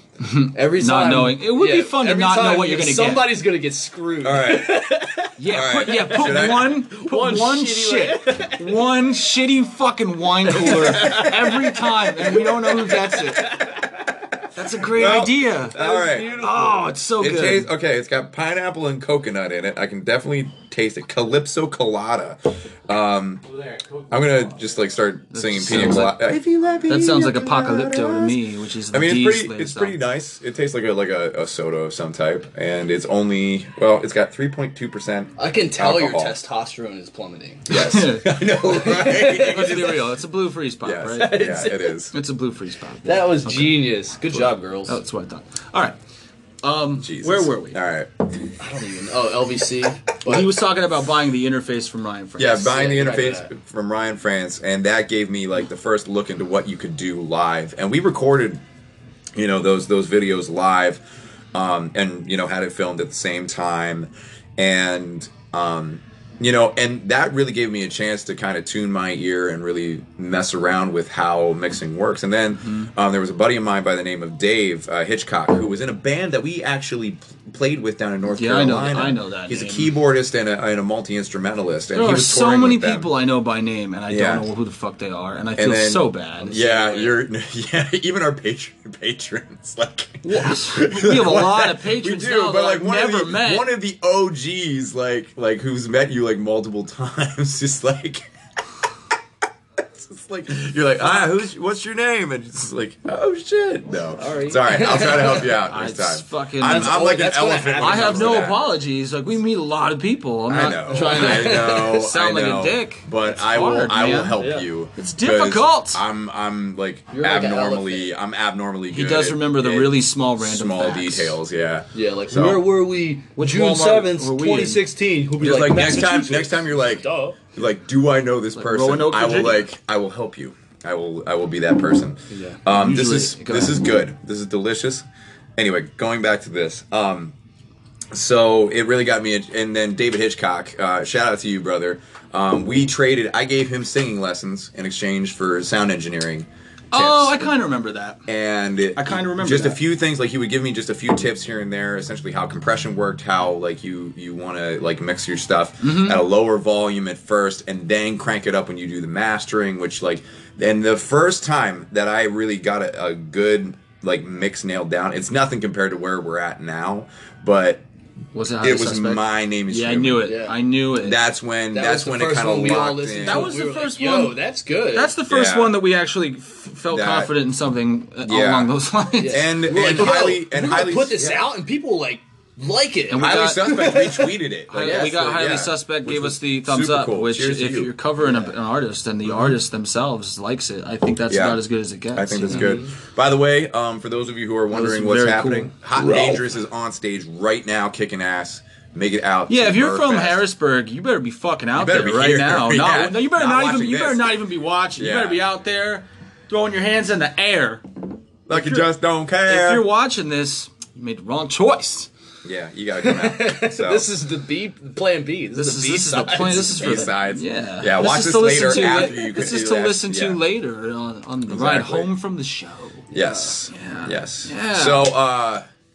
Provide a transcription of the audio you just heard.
Every Not time, knowing- it would be fun to every not know time what you're gonna get. Somebody's gonna get screwed. All right. Yeah, All put, right. yeah, put Should I- one, put one, One shit, shitty one shitty fucking wine cooler every time, and we don't know who gets it. That's a great Well, uh, idea. All right. Beautiful. Oh, it's so It good. tastes okay. It's got pineapple and coconut in it. I can definitely taste it. Calypso colada. Um, I'm gonna just like start singing pina sounds like- colada. you let me that sounds like your Apocalypto to coladas. me, which is the I mean, D it's pretty. slave It's style. pretty nice. It tastes like a like a, a soda of some type, and it's only well, it's got 3.2 percent. I can tell Alcohol. your testosterone is plummeting. Yes, I know, right? Let's be real. It's a blue freeze pop, yes, right? yeah, it is. It's a blue freeze pop. That was genius. Good job, girls. Oh, that's what I thought. All right. Um, Jesus. where were we? All right. I don't even. Oh, LVC. He But was talking about buying the interface from Ryan Francis. Yeah, buying the yeah, interface right, right. from Ryan France, and that gave me like the first look into what you could do live. And we recorded, you know, those those videos live, um, and you know had it filmed at the same time, and um, you know, and that really gave me a chance to kind of tune my ear and really mess around with how mixing works. And then Mm-hmm. um, there was a buddy of mine by the name of Dave uh, Hitchcock who was in a band that we actually p- played with down in North Yeah, I know- Carolina. I know that He's a name. keyboardist and a, and a multi instrumentalist. And There he are was so touring many with them. people I know by name, and I Yeah. don't know who the fuck they are, and I feel And then- so bad. Yeah, you're. Yeah, even our patron, patrons like. we have a lot of patrons we do, now but that like I've one never of the met. one of the OGs, like like who's met you like multiple times, just like. it's just like you're like ah, who's what's your name? And it's just like oh shit, no, Sorry. it's all right. I'll try to help you out I next just time. Ah, fucking- I'm, That's I'm all- like an that's gonna elephant. happen. when it I have comes to no that. apologies. Like we meet a lot of people. I'm I not know. trying to I know, sound I like know, a dick. But It's I will. hard, I will man. help Yeah. you. It's difficult. I'm. I'm like You're like an abnormally. I'm abnormally. He good does at- remember the at really small random small facts. details. Yeah. yeah, like So- where were we? Which June Walmart seventh, were we in? twenty sixteen. He'll be Just like, like, next time. Massachusetts. Next time you're like, Duh. you're like, do I know this person? Roanoke, I will Virginia. like. I will help you. I will. I will be that person. Yeah. Um, Usually- this is go this ahead. is good. This is delicious. Anyway, going back to this. Um, so it really got me. And then David Hitchcock, uh, shout out to you, brother. Um, we traded. I gave him singing lessons in exchange for sound engineering. Tips. Oh, I kind of remember that. and it- I kinda remember just a that. few things. Like he would give me just a few tips here and there, essentially how compression worked, how like you you want to like mix your stuff Mm-hmm. at a lower volume at first, and then crank it up when you do the mastering. Which like, and the first time that I really got a, a good like mix nailed down, it's nothing compared to where we're at now, but Was it? How it the was suspect? my name is Yeah, I Human. knew it. Yeah. I knew it. That's when That that's was when the it first kind of one we all locked listened in. to. That was We the were like, first Yo, one- that's good. That's the first Yeah. one that we actually f- felt That- confident in something uh, Yeah. along those lines. and We're and like, yo, highly and we're gonna highly put this yeah. out, and people like like it. And we- Highly got- suspect retweeted it. Hi- Like, yes, we got like, highly yeah. suspect Which gave was us the thumbs super up, cool. which Cheers to if you. Mm-hmm. you're covering a- an artist and the artists themselves likes it, I think that's Yeah. about as good as it gets. I think you that's know? good. By the way, um, for those of you who are wondering what's very happening, cool. Hot and Dangerous is on stage right now, kicking ass. Make it out. Yeah, to if you're from Murfest. Harrisburg, you better be fucking out better there be right here. now. No, Yeah. no, you better Not not, even. watching You better this. not even be watching. Yeah. You better be out there throwing your hands in the air. like you just don't care. If you're watching this, you made the wrong choice. yeah, you gotta come out. So this is the B plan B. This, This is is the B this is the side. plan. This is for B-sides. Yeah, Yeah, watch is this to listen later to after la- you This can is do to that. listen to Yeah. later on, on the ride Exactly. home from the show. Yes. Yeah. Yes. Yeah. So uh